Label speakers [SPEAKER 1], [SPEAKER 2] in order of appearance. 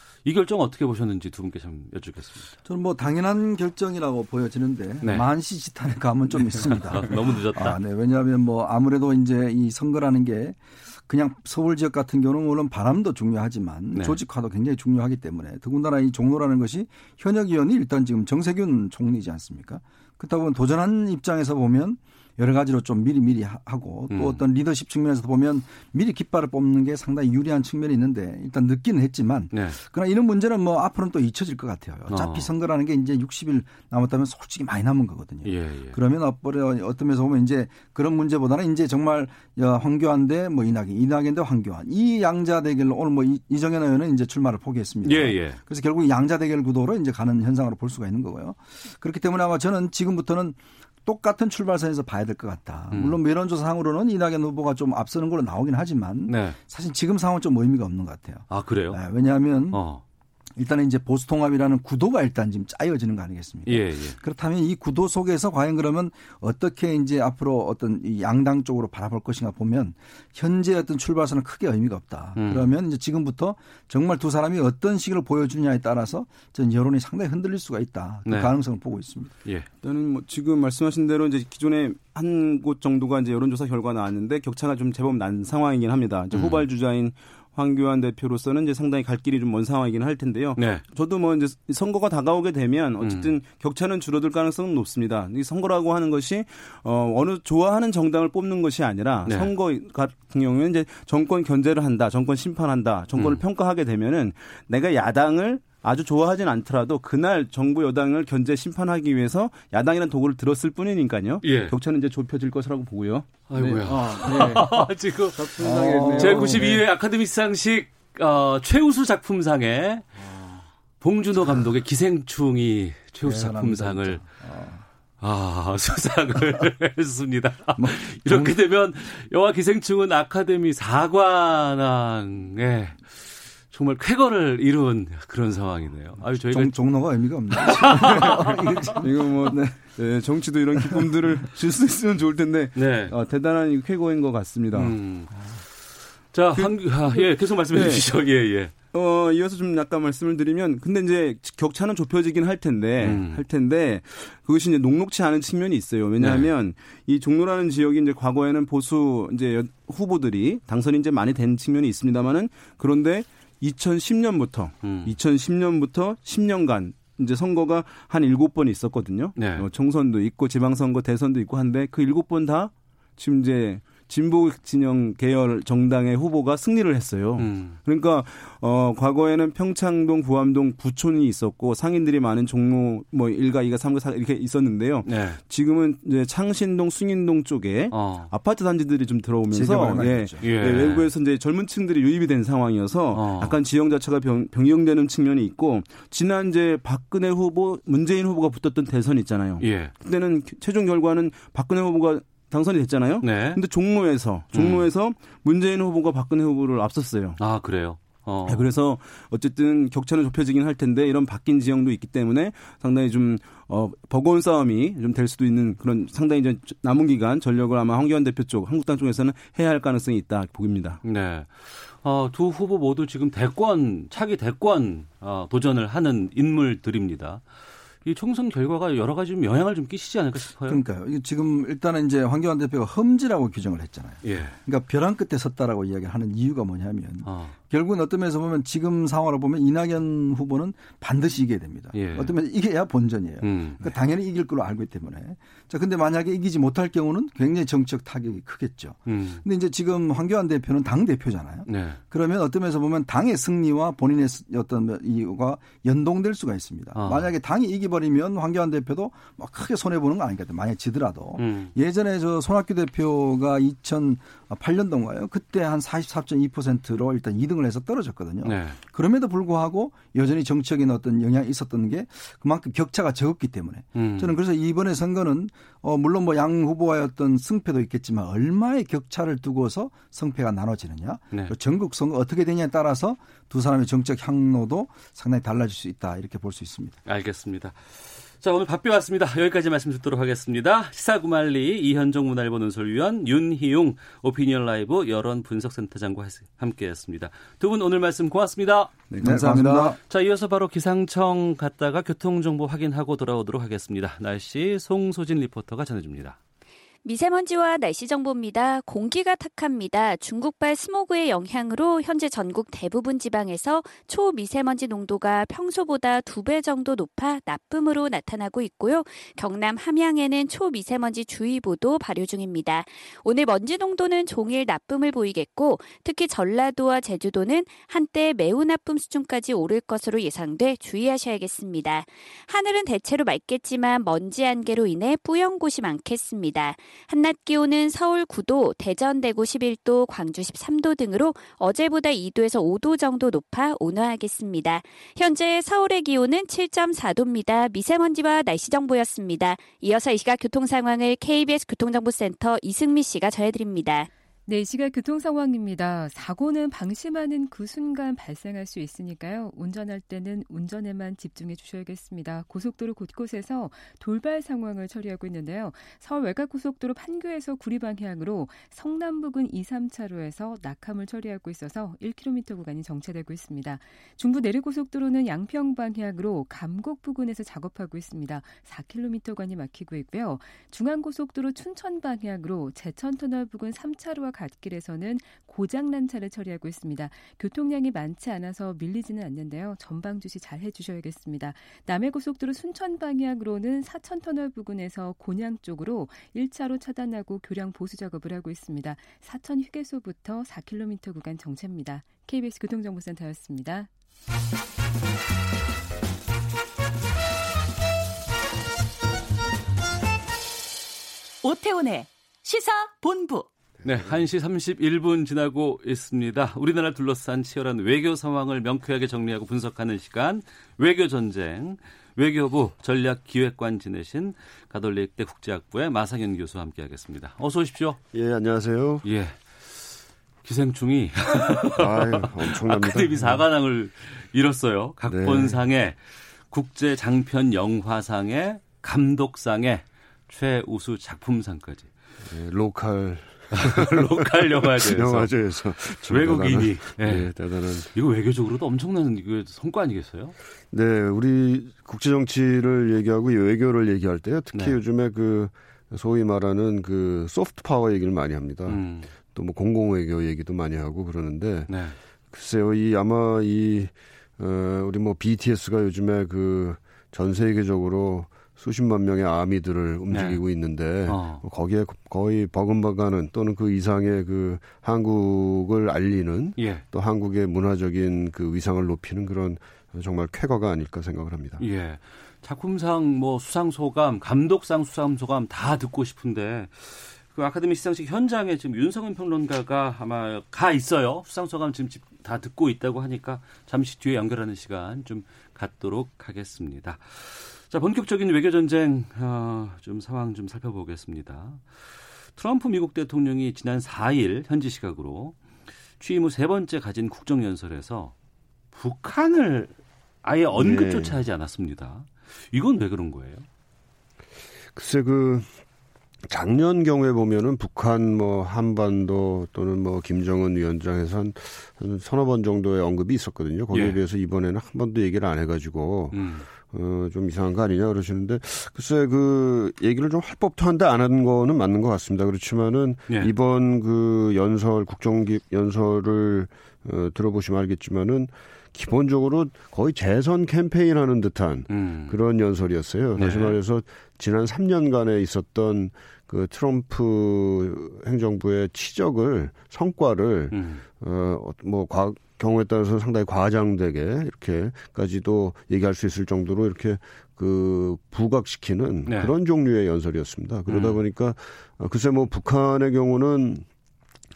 [SPEAKER 1] 이 결정 어떻게 보셨는지 두 분께 좀 여쭙겠습니다.
[SPEAKER 2] 저는 뭐 당연한 결정이라고 보여지는데
[SPEAKER 1] 네.
[SPEAKER 2] 만시지탄의 감은 좀 있습니다.
[SPEAKER 1] 아, 너무 늦었다.
[SPEAKER 2] 아, 네. 왜냐하면 뭐 아무래도 이제 이 선거라는 게 그냥 서울 지역 같은 경우는 물론 바람도 중요하지만
[SPEAKER 1] 네.
[SPEAKER 2] 조직화도 굉장히 중요하기 때문에 더군다나 이 종로라는 것이 현역 의원이 일단 지금 정세균 총리지 않습니까? 그렇다 보면 도전한 입장에서 보면 여러 가지로 좀 미리미리 하- 하고 또
[SPEAKER 1] 음.
[SPEAKER 2] 어떤 리더십 측면에서 보면 미리 깃발을 뽑는 게 상당히 유리한 측면이 있는데 일단 늦기는 했지만
[SPEAKER 1] 네.
[SPEAKER 2] 그러나 이런 문제는 뭐 앞으로는 또 잊혀질 것 같아요. 어차피
[SPEAKER 1] 어.
[SPEAKER 2] 선거라는 게 이제 60일 남았다면 솔직히 많이 남은 거거든요.
[SPEAKER 1] 예, 예.
[SPEAKER 2] 그러면 앞으로 어떤 면에서 보면 이제 그런 문제보다는 이제 정말 야, 황교안 대뭐 이낙연, 이낙연 대 황교안 이 양자 대결로 오늘 뭐 이- 이정현 의원은 이제 출마를 포기했습니다.
[SPEAKER 1] 예, 예.
[SPEAKER 2] 그래서 결국 양자 대결 구도로 이제 가는 현상으로 볼 수가 있는 거고요. 그렇기 때문에 아마 저는 지금부터는 똑같은 출발선에서 봐야 될 것 같다.
[SPEAKER 1] 음.
[SPEAKER 2] 물론 뭐 여론조사상으로는 이낙연 후보가 좀 앞서는 걸로 나오긴 하지만
[SPEAKER 1] 네.
[SPEAKER 2] 사실 지금 상황은 좀 의미가 없는 것 같아요.
[SPEAKER 1] 아, 그래요?
[SPEAKER 2] 네, 왜냐하면
[SPEAKER 1] 어.
[SPEAKER 2] 일단은 이제 보수통합이라는 구도가 일단 지금 짜여지는 거 아니겠습니까?
[SPEAKER 1] 예, 예.
[SPEAKER 2] 그렇다면 이 구도 속에서 과연 그러면 어떻게 이제 앞으로 어떤 이 양당 쪽으로 바라볼 것인가 보면 현재 어떤 출발선은 크게 의미가 없다.
[SPEAKER 1] 음.
[SPEAKER 2] 그러면 이제 지금부터 정말 두 사람이 어떤 식을 보여주냐에 따라서 전 여론이 상당히 흔들릴 수가 있다. 그
[SPEAKER 1] 네.
[SPEAKER 2] 가능성을 보고 있습니다.
[SPEAKER 1] 예.
[SPEAKER 3] 저는 뭐 지금 말씀하신 대로 이제 기존에 한 곳 정도가 이제 여론조사 결과 나왔는데 격차가 좀 제법 난 상황이긴 합니다. 이제
[SPEAKER 1] 음.
[SPEAKER 3] 후발 주자인 황교안 대표로서는 이제 상당히 갈 길이 좀 먼 상황이긴 할 텐데요.
[SPEAKER 1] 네.
[SPEAKER 3] 저도 뭐 이제 선거가 다가오게 되면 어쨌든 격차는 줄어들 가능성은 높습니다. 이 선거라고 하는 것이 어 어느 좋아하는 정당을 뽑는 것이 아니라
[SPEAKER 1] 네.
[SPEAKER 3] 선거 같은 경우에는 이제 정권 견제를 한다, 정권 심판한다, 정권을
[SPEAKER 1] 음.
[SPEAKER 3] 평가하게 되면은 내가 야당을 아주 좋아하진 않더라도 그날 정부 여당을 견제 심판하기 위해서 야당이라는 도구를 들었을 뿐이니까요.
[SPEAKER 1] 예.
[SPEAKER 3] 격차는 이제 좁혀질 것이라고 보고요.
[SPEAKER 1] 아이고야.
[SPEAKER 3] 아, 네.
[SPEAKER 1] 지금
[SPEAKER 3] 작품상에
[SPEAKER 1] 제 92회 아카데미 시상식 어, 최우수 작품상에 봉준호 감독의 기생충이 최우수 작품상을 아, 수상을 했습니다. 이렇게 되면 영화 기생충은 아카데미 사관왕에 정말 쾌거를 이룬 그런 상황이네요. 아유, 저희가
[SPEAKER 2] 종, 종로가 의미가 없네요.
[SPEAKER 3] 이거 뭐 네, 정치도 이런 기쁨들을 줄 수 있으면 좋을 텐데
[SPEAKER 1] 네.
[SPEAKER 3] 어, 대단한 쾌거인 것 같습니다.
[SPEAKER 1] 음. 자, 한, 아, 예, 계속 말씀해
[SPEAKER 3] 네.
[SPEAKER 1] 주시죠. 예, 예.
[SPEAKER 3] 어, 이어서 좀 약간 말씀을 드리면, 근데 이제 격차는 좁혀지긴 할 텐데,
[SPEAKER 1] 음.
[SPEAKER 3] 할 텐데, 그것이 이제 녹록치 않은 측면이 있어요. 왜냐하면
[SPEAKER 1] 네.
[SPEAKER 3] 이 종로라는 지역이 이제 과거에는 보수 이제 여- 후보들이 당선이 이제 많이 된 측면이 있습니다만은 그런데 2010년부터,
[SPEAKER 1] 음.
[SPEAKER 3] 2010년부터 10년간 이제 선거가 한 일곱 번 있었거든요.
[SPEAKER 1] 네.
[SPEAKER 3] 어, 총선도 있고 지방선거 대선도 있고 한데 그 일곱 번다 지금 이제 진보 진영 계열 정당의 후보가 승리를 했어요.
[SPEAKER 1] 음.
[SPEAKER 3] 그러니까 어 과거에는 평창동, 부암동, 부촌이 있었고 상인들이 많은 종로 뭐 1가 2가 3가 4 이렇게 있었는데요.
[SPEAKER 1] 네.
[SPEAKER 3] 지금은 이제 창신동, 숭인동 쪽에
[SPEAKER 1] 어.
[SPEAKER 3] 아파트 단지들이 좀 들어오면서 예.
[SPEAKER 1] 예.
[SPEAKER 3] 예, 외국에서 이제 젊은 층들이 유입이 된 상황이어서
[SPEAKER 1] 어.
[SPEAKER 3] 약간 지형 자체가 변, 변경되는 측면이 있고 지난 이제 박근혜 후보, 문재인 후보가 붙었던 대선 있잖아요.
[SPEAKER 1] 예.
[SPEAKER 3] 그때는 최종 결과는 박근혜 후보가 당선이 됐잖아요.
[SPEAKER 1] 네.
[SPEAKER 3] 근데 종로에서 종로에서 문재인 후보가 박근혜 후보를 앞섰어요.
[SPEAKER 1] 아, 그래요. 어.
[SPEAKER 3] 네, 그래서 어쨌든 격차는 좁혀지긴 할 텐데 이런 바뀐 지형도 있기 때문에 상당히 좀 어, 버거운 싸움이 좀 될 수도 있는 그런 상당히 이제 남은 기간 전력을 아마 황교안 대표 쪽 한국당 쪽에서는 해야 할 가능성이 있다 보입니다.
[SPEAKER 1] 네. 어, 두 후보 모두 지금 대권, 차기 대권 어, 도전을 하는 인물들입니다. 이 총선 결과가 여러 가지 좀 영향을 좀 끼치지 않을까 싶어요.
[SPEAKER 2] 그러니까요. 지금 일단은 이제 황교안 대표가 험지라고 규정을 했잖아요.
[SPEAKER 1] 예.
[SPEAKER 2] 그러니까 벼랑 끝에 섰다라고 이야기를 하는 이유가 뭐냐면
[SPEAKER 1] 어.
[SPEAKER 2] 결국은 어떤 면에서 보면 지금 상황으로 보면 이낙연 후보는 반드시 이겨야 됩니다.
[SPEAKER 1] 예.
[SPEAKER 2] 어떤 면에서 이겨야 본전이에요.
[SPEAKER 1] 음.
[SPEAKER 2] 그러니까 당연히 이길 걸로 알고 있기 때문에. 자, 근데 만약에 이기지 못할 경우는 굉장히 정치적 타격이 크겠죠.
[SPEAKER 1] 음.
[SPEAKER 2] 근데 이제 지금 황교안 대표는 당 대표잖아요.
[SPEAKER 1] 네.
[SPEAKER 2] 그러면 어떤 면에서 보면 당의 승리와 본인의 스- 어떤 이유가 연동될 수가 있습니다.
[SPEAKER 1] 아.
[SPEAKER 2] 만약에 당이 이기버리면 황교안 대표도 뭐 크게 손해 보는 거 아니거든요. 만약 지더라도
[SPEAKER 1] 음.
[SPEAKER 2] 예전에 저 손학규 대표가 8년도인가요? 그때 한 44.2%로 일단 2등을 해서 떨어졌거든요.
[SPEAKER 1] 네.
[SPEAKER 2] 그럼에도 불구하고 여전히 정치적인 어떤 영향이 있었던 게 그만큼 격차가 적었기 때문에
[SPEAKER 1] 음.
[SPEAKER 2] 저는 그래서 이번에 선거는 어 물론 뭐 양 후보와의 어떤 승패도 있겠지만 얼마의 격차를 두고서 성패가 나눠지느냐
[SPEAKER 1] 네.
[SPEAKER 2] 또 전국 선거 어떻게 되냐에 따라서 두 사람의 정책 향로도 상당히 달라질 수 있다 이렇게 볼 수 있습니다.
[SPEAKER 1] 알겠습니다. 자, 오늘 바삐 왔습니다. 여기까지 말씀 듣도록 하겠습니다. 시사구말리 이현종 문화일보 논설위원 윤희용 오피니언 라이브 여론 분석센터장과 함께했습니다. 두 분 오늘 말씀 고맙습니다.
[SPEAKER 2] 네,
[SPEAKER 3] 감사합니다.
[SPEAKER 1] 자, 이어서 바로 기상청 갔다가 교통정보 확인하고 돌아오도록 하겠습니다. 날씨 송소진 리포터가 전해줍니다.
[SPEAKER 4] 미세먼지와 날씨 정보입니다. 공기가 탁합니다. 중국발 스모그의 영향으로 현재 전국 대부분 지방에서 초미세먼지 농도가 평소보다 두 배 정도 높아 나쁨으로 나타나고 있고요. 경남 함양에는 초미세먼지 주의보도 발효 중입니다. 오늘 먼지 농도는 종일 나쁨을 보이겠고 특히 전라도와 제주도는 한때 매우 나쁨 수준까지 오를 것으로 예상돼 주의하셔야겠습니다. 하늘은 대체로 맑겠지만 먼지 안개로 인해 뿌연 곳이 많겠습니다. 한낮 기온은 서울 9도, 대전 대구 11도, 광주 13도 등으로 어제보다 2도에서 5도 정도 높아 온화하겠습니다. 현재 서울의 기온은 7.4도입니다. 미세먼지와 날씨 정보였습니다. 이어서 이 시각 교통 상황을 KBS 교통정보센터 이승미 씨가 전해드립니다.
[SPEAKER 5] 네, 이 시각 교통 상황입니다. 사고는 방심하는 그 순간 발생할 수 있으니까요. 운전할 때는 운전에만 집중해 주셔야겠습니다. 고속도로 곳곳에서 돌발 상황을 처리하고 있는데요. 서울 외곽 고속도로 판교에서 구리 방향으로 성남 부근 2, 3차로에서 낙함을 처리하고 있어서 1km 구간이 정체되고 있습니다. 중부 내륙 고속도로는 양평 방향으로 감곡 부근에서 작업하고 있습니다. 4km 구간이 막히고 있고요. 중앙 고속도로 춘천 방향으로 제천 터널 부근 3차로와 갓길에서는 고장난 차를 처리하고 있습니다. 교통량이 많지 않아서 밀리지는 않는데요. 전방 주시 잘 해주셔야겠습니다. 남해고속도로 순천 방향으로는 사천 터널 부근에서 곤양 쪽으로 1차로 차단하고 교량 보수 작업을 하고 있습니다. 사천 휴게소부터 4km 구간 정체입니다. KBS 교통정보센터였습니다.
[SPEAKER 6] 오태훈의 시사 본부.
[SPEAKER 1] 네, 1시 31분 지나고 있습니다. 우리나라 둘러싼 치열한 외교 상황을 명쾌하게 정리하고 분석하는 시간, 외교 전쟁. 외교부 전략기획관 지내신 가톨릭대 국제학부의 마상현 교수와 함께하겠습니다. 어서 오십시오.
[SPEAKER 7] 예, 안녕하세요.
[SPEAKER 1] 예. 기생충이
[SPEAKER 7] 아유, 엄청납니다.
[SPEAKER 1] 아카데미 사관왕을 잃었어요. 각본상의 국제 장편 영화상의 감독상의 최우수 작품상까지.
[SPEAKER 7] 예, 로컬
[SPEAKER 1] 로컬 영화제에서
[SPEAKER 7] 영화제에서
[SPEAKER 1] 외국인이
[SPEAKER 7] 대단한,
[SPEAKER 1] 예.
[SPEAKER 7] 예, 대단한
[SPEAKER 1] 이거 외교적으로도 엄청난 이거 성과 아니겠어요?
[SPEAKER 7] 네, 우리 국제 정치를 얘기하고 이 외교를 얘기할 때요. 특히
[SPEAKER 1] 네.
[SPEAKER 7] 요즘에 그 소위 말하는 그 소프트 파워 얘기를 많이 합니다.
[SPEAKER 1] 음,
[SPEAKER 7] 또뭐 공공 외교 얘기도 많이 하고 그러는데
[SPEAKER 1] 네.
[SPEAKER 7] 글쎄요, 이 아마 이 어, 우리 뭐 BTS가 요즘에 그 전 세계적으로 수십만 명의 아미들을 움직이고 있는데
[SPEAKER 1] 어.
[SPEAKER 7] 거기에 거의 버금가는 또는 그 이상의 그 한국을 알리는
[SPEAKER 1] 예.
[SPEAKER 7] 또 한국의 문화적인 그 위상을 높이는 그런 정말 쾌거가 아닐까 생각을 합니다.
[SPEAKER 1] 예. 작품상 뭐 수상 소감, 감독상 수상 소감 다 듣고 싶은데 그 아카데미 시상식 현장에 지금 윤성은 평론가가 아마 가 있어요. 수상 소감 지금 집- 다 듣고 있다고 하니까 잠시 뒤에 연결하는 시간 좀 갖도록 하겠습니다. 자, 본격적인 외교 전쟁 어, 좀 상황 좀 살펴보겠습니다. 트럼프 미국 대통령이 지난 4일 현지 시각으로 취임 후 세 번째 가진 국정 연설에서 북한을 아예 언급조차
[SPEAKER 7] 네.
[SPEAKER 1] 하지 않았습니다. 이건 왜 그런 거예요?
[SPEAKER 7] 글쎄 그 작년 경우에 보면은 북한 뭐 한반도 또는 뭐 김정은 위원장에서 한, 한 서너 번 정도의 언급이 있었거든요. 거기에
[SPEAKER 1] 예.
[SPEAKER 7] 비해서 이번에는 한 번도 얘기를 안 해가지고
[SPEAKER 1] 음.
[SPEAKER 7] 어, 좀 이상한 거 아니냐 그러시는데 글쎄 그 얘기를 좀 할 법도 한데 안 한 거는 맞는 것 같습니다. 그렇지만은
[SPEAKER 1] 예.
[SPEAKER 7] 이번 그 연설 국정기 연설을 어, 들어보시면 알겠지만은 기본적으로 거의 재선 캠페인 하는 듯한
[SPEAKER 1] 음.
[SPEAKER 7] 그런 연설이었어요. 다시
[SPEAKER 1] 네.
[SPEAKER 7] 말해서 지난 3년간에 있었던 그 트럼프 행정부의 치적을 성과를
[SPEAKER 1] 음.
[SPEAKER 7] 어뭐 경우에 따라서 상당히 과장되게 이렇게까지도 얘기할 수 있을 정도로 이렇게 그 부각시키는
[SPEAKER 1] 네.
[SPEAKER 7] 그런 종류의 연설이었습니다. 그러다
[SPEAKER 1] 음.
[SPEAKER 7] 보니까 어, 글쎄 뭐 북한의 경우는